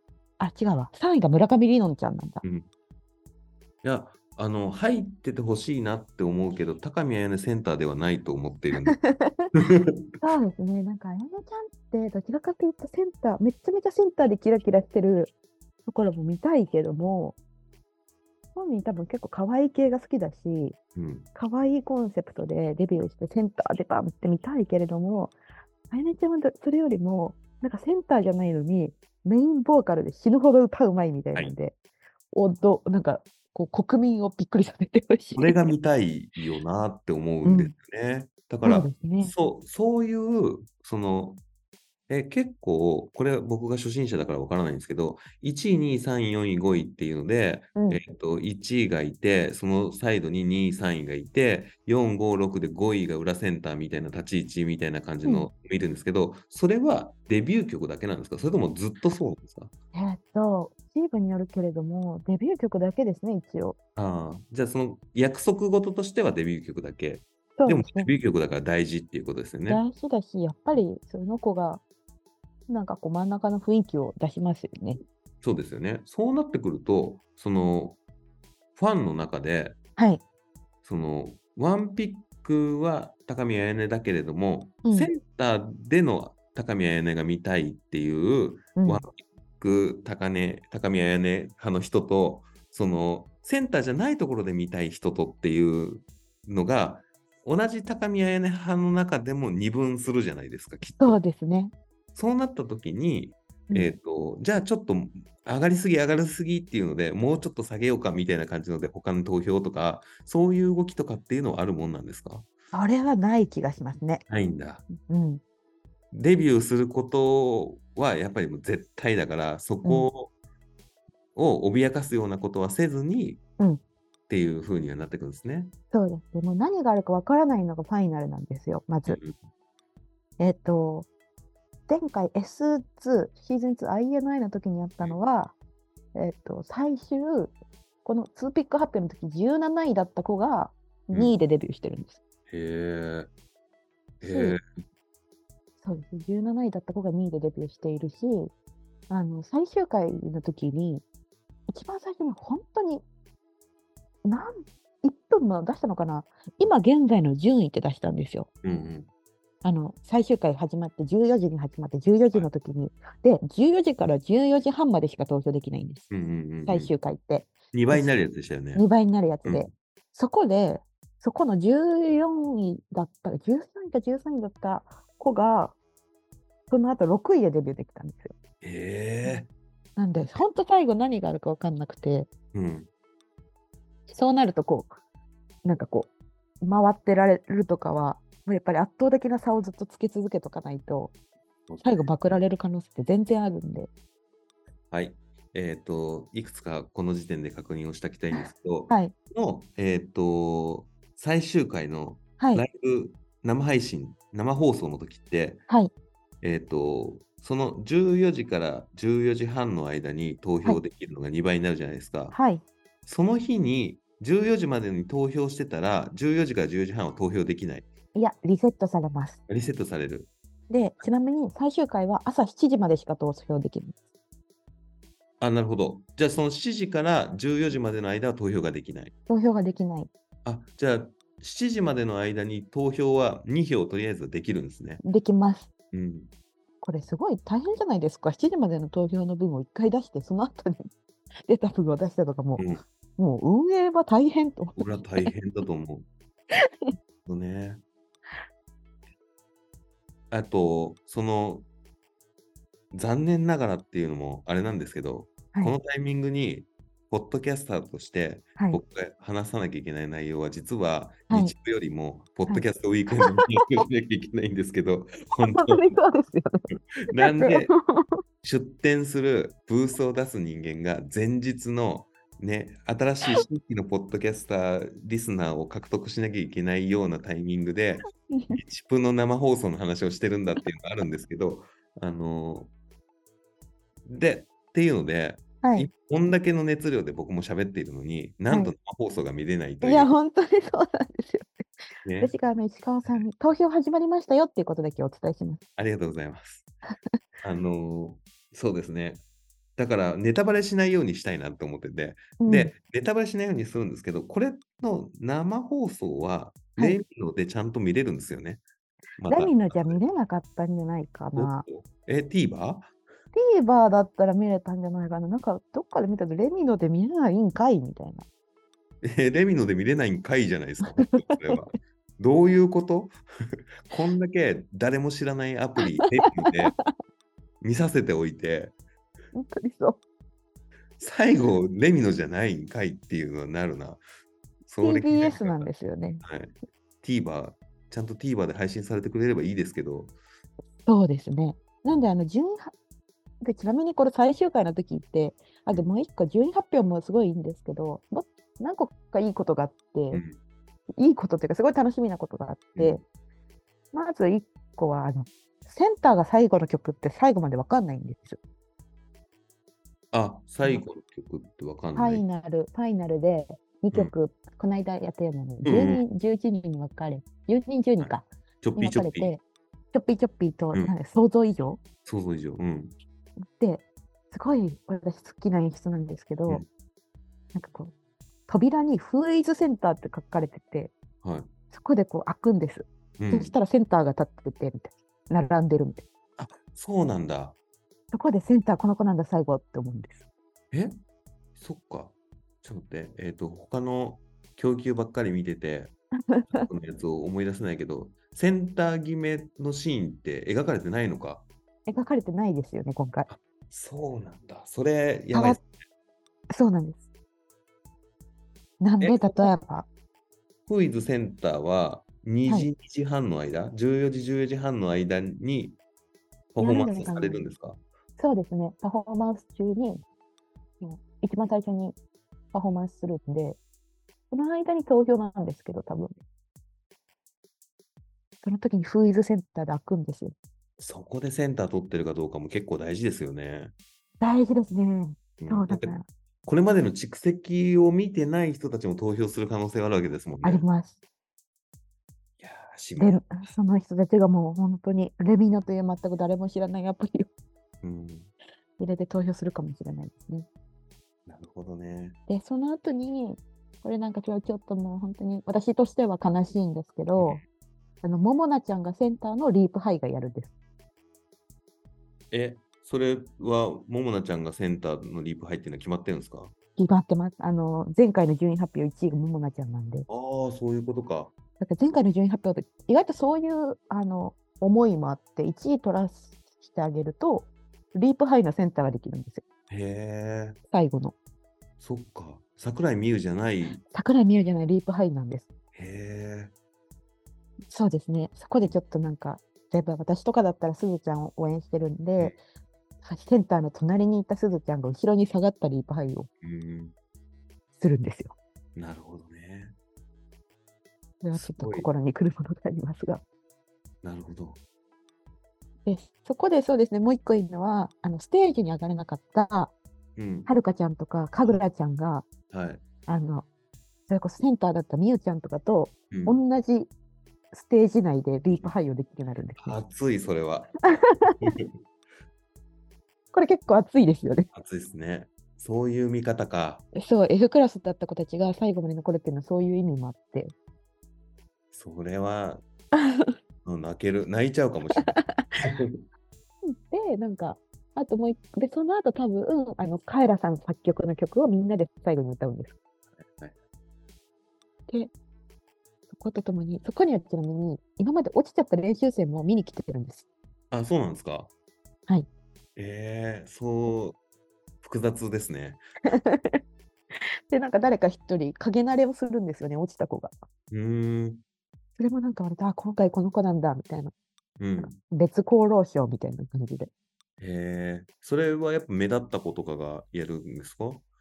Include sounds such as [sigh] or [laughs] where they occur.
あ、違うわ。3位が村上りのんちゃんなんだ。いや、あの、入っててほしいなって思うけど、高見彩音センターではないと思っているん [laughs] で。そうですね。なんか、あやねちゃんって、どちらかというとセンター、めっちゃめちゃセンターでキラキラしてるところも見たいけども、本人多分結構可愛い系が好きだし、うん。可愛いコンセプトでデビューしてセンターでバンって見たいけれども、あやねちゃんはどそれよりも、なんかセンターじゃないのに、メインボーカルで死ぬほど歌うまいみたいなんで、おっと、なんか、こう国民をびっくりさせてほしい。それが見たいよなって思うんですよね。だかそうら、ですね。そう、そういう、その、え、結構、これ僕が初心者だからわからないんですけど、1位、2位、3位、4位、5位っていうので、うんえっと、1位がいて、そのサイドに2位、3位がいて、4、5、6で5位が裏センターみたいな立ち位置みたいな感じの見るんですけど、それはデビュー曲だけなんですかそれともずっとそうなんですかえーっと、チームによるけれども、デビュー曲だけですね、一応。ああ、じゃあその約束事としてはデビュー曲だけ。そうでもすデね。ビュー曲だから大事っていうことですよね。大事だし、やっぱりその子が、なんかこう真ん中の雰囲気を出しますよね。そうですよね。そうなってくると、そのファンの中で、はい。そのワンピックは高見彩音だけれども、うんセンターでの高見彩音が見たいっていううんワンピック高,、ね、高見彩音派の人と、そのセンターじゃないところで見たい人とっていうのが、同じ高見彩音派の中でも二分するじゃないですか、きっと。そうですね。そうなった時に、うんえっ、と、じゃあちょっと上がりすぎ上がりすぎっていうので、もうちょっと下げようかみたいな感じので、他の投票とか、そういう動きとかっていうのはあるもんなんですかあれはない気がしますね。ないんだ。うん。デビューすることはやっぱりもう絶対だから、そこを脅かすようなことはせずに、うんっていう風にはなってくるんですね。そうですね。もう何があるかわからないのがファイナルなんですよ、まず。うんえーっと、前回 S2、シーズン 2INI の時にやったのは、えーっと、最終、この2ピック発表の時17位だった子が2位でデビューしてるんです。へえ。へえ。そうですね17位だった子が2位でデビューしているしあの最終回の時に一番最初に本当に何1分も出したのかな今現在の順位って出したんですよ。うんうん。あの最終回始まって14時に始まって14時の時にで14時から14時半までしか投票できないんですうんうんうん、最終回って2倍になるやつでしたよね。 2倍になるやつで、うんそこでそこの14位だった13位か13位だった子がその後6位でデビューできたんですよ。へえ。なんで、本当最後何があるか分かんなくて、うん。そうなるとこう、なんかこう、回ってられるとかは、もうやっぱり圧倒的な差をずっとつけ続けとかないと、最後まくられる可能性って全然あるんで、はい。えっ、と、いくつかこの時点で確認をしておきたいんですけど、はい、の、えっ、と、最終回のはい、ライブ生配信、生放送の時って、はい、えっ、と、その14時から14時半の間に投は票いできるのが2倍になるじゃないですか。はい、その日に14時までに投票してたら、14時から14時半は投票できない。いや、リセットされます。リセットされる。で、ちなみに最終回は朝7時までしか投票できない。あ、なるほど。じゃあその7時から14時までの間は投票ができない。投票ができない。あ、じゃあ、7時までの間に投票は2票とりあえずできるんですね。できます。うん。これすごい大変じゃないですか。7時までの投票の分を1回出して、その後に [laughs] 出た分を出したとかもう、うんもう運営は大変と思ってこれは大変だと [laughs] 思う。そうね。あと、その、残念ながらっていうのもあれなんですけど、はいこのタイミングに、ポッドキャスターとして、はい。僕が話さなきゃいけない内容は、実ははい日曜よりも、ポッドキャストウィークエンドに勉強しなきゃいけないんですけ [laughs] ど、本本当当にそうですよなんね。で、出店するブースを出す人間が前日のね、新しい新規のポッドキャスターリスナーを獲得しなきゃいけないようなタイミング [laughs] で、一分の生放送の話をしてるんだっていうのがあるんですけど、あので、っていうので、 [laughs] はい。こんだけの熱量で僕も喋っているのに、なんと生放送が見れないといいう、や、本当にそうなんですよ。ね私があの石川さんに投票始まりましたよっていうことだけお伝えします。ありがとうございます。あのそうですね。だから、ネタバレしないようにしたいなと思ってて、うんで、ネタバレしないようにするんですけど、これの生放送は、はレいミのでちゃんと見れるんですよね。またラミのじゃ見れなかったんじゃないかな。おっとえ、TVer? TVer だったら見れたんじゃないかな。なんかどっかで見たとレミので見れないんかいみたいな。えレミので見れないんかいじゃないですか、これは。 [laughs] どういうこと [laughs] こんだけ誰も知らないアプリ、レミので見させておいて、本当にそう。最後、レミのじゃないんかいっていうのになるな。。TBS なんですすよね。はい、TVer、ちゃんと TVer で配信されてくれればいいですけど、そうですね。なんで、あの、順位はで、ちなみにこれ最終回の時って、あともう一個、順位発表もすごいいいんですけど、も何個かいいことがあって、んいいことっていうか、すごい楽しみなことがあって、まず一個は、あの、センターが最後の曲って最後までわかんないんです。あ、最後の曲ってわかんフない。ァイナル、ファイナルで2曲、この間やったようなの、うん10人、11人に分かれ、10人、10人か、ちょっぴにーち分ょっかれぴー。て、ちょっぴーちょっぴーと、うんなんか想像以上想像以上。うん。ですごい私好きな演出なんですけど、うんなんかこう扉に「フーイズセンター」って書かれててはい。そこでこう開くんです、うんそしたらセンターが立っててみたいな並んでるみたいなあ、そうなんだ。そこでセンターこの子なんだ最後って思うんですえそっか。ちょっと待って、えっ、と、他の供給ばっかり見てて、このやつを思い出せないけど、 [laughs] センター決めのシーンって描かれてないのか。描かれてないですよね今回そうなんだ。それ、やばいっす。そうなんですなんでえ例えばクイズセンターは2時、2時半の間、14時、14時半の間にパフォーマンスされるんですかそうですねパフォーマンス中にうん一番最初にパフォーマンスするんでその間に投票なんですけど多分その時にフーイズセンターで開くんですよそこでセンター取ってるかどうかも結構大事ですよね。大事ですね。うんそうだだってから、これまでの蓄積を見てない人たちも投票する可能性があるわけですもんね。あります。いやーしみで、その人たちがもう本当に、レミノという全く誰も知らないアプリをう [laughs] ん、入れて投票するかもしれないですね。なるほどね。で、その後に、これなんか今日ちょっともう本当に、私としては悲しいんですけど、あの、ももなちゃんがセンターのリープハイがやるんです。え、それは、ももなちゃんがセンターのリープ入ってるのは決まってるんですかあ決まってます。あの、前回の順位発表1位がももなちゃんなんで。あー、そういうことか。だから前回の順位発表で、意外とそういう、あの、思いもあって、1位取らせてあげると、リープハイのセンターができるんですよ。へえ、最後の。そっか。桜井美優じゃない。へ桜井美優じゃないリープハイなんです。え。そうですね。そこでちょっとなんか、例えば私とかだったらすずちゃんを応援してるんで、センターの隣にいたすずちゃんが後ろに下がったリープハイをうん、するんですよ。なるほどね。それはちょっとすごい心にくるものがありますが。なるほど。でそこでそうですね、もう一個いいのは、あのステージに上がれなかったうん。はるかちゃんとかかぐらちゃんが、はい。あの、それこそセンターだったみゆちゃんとかとうん同じステージ内でリープハイをできるようになるんですね、熱い、それ [laughs] は。これ結構熱いですよね。熱いですね。そういう見方か。そう、F クラスだった子たちが最後まで残るっていうのはそういう意味もあって、それ [laughs] は、うん泣ける。泣いちゃうかもしれない。 [laughs] で、なんか、あともう一で、その後多分、あの、カエラさん作曲の曲をみんなで最後に歌うんです。はいで、そことともに、そこにはちなみに、今まで落ちちゃった練習生も見に来てるんです。あ、そうなんですかはい。えー、そう、複雑ですね。で、なんか誰か一人、影慣れをするんですよね、落ちた子が。うーん。それもなんか割と、あ、今回この子なんだ、みたいな。うん。別厚労省みたいな感じで。へえ。それはやっぱ目立った子とかがやるんですか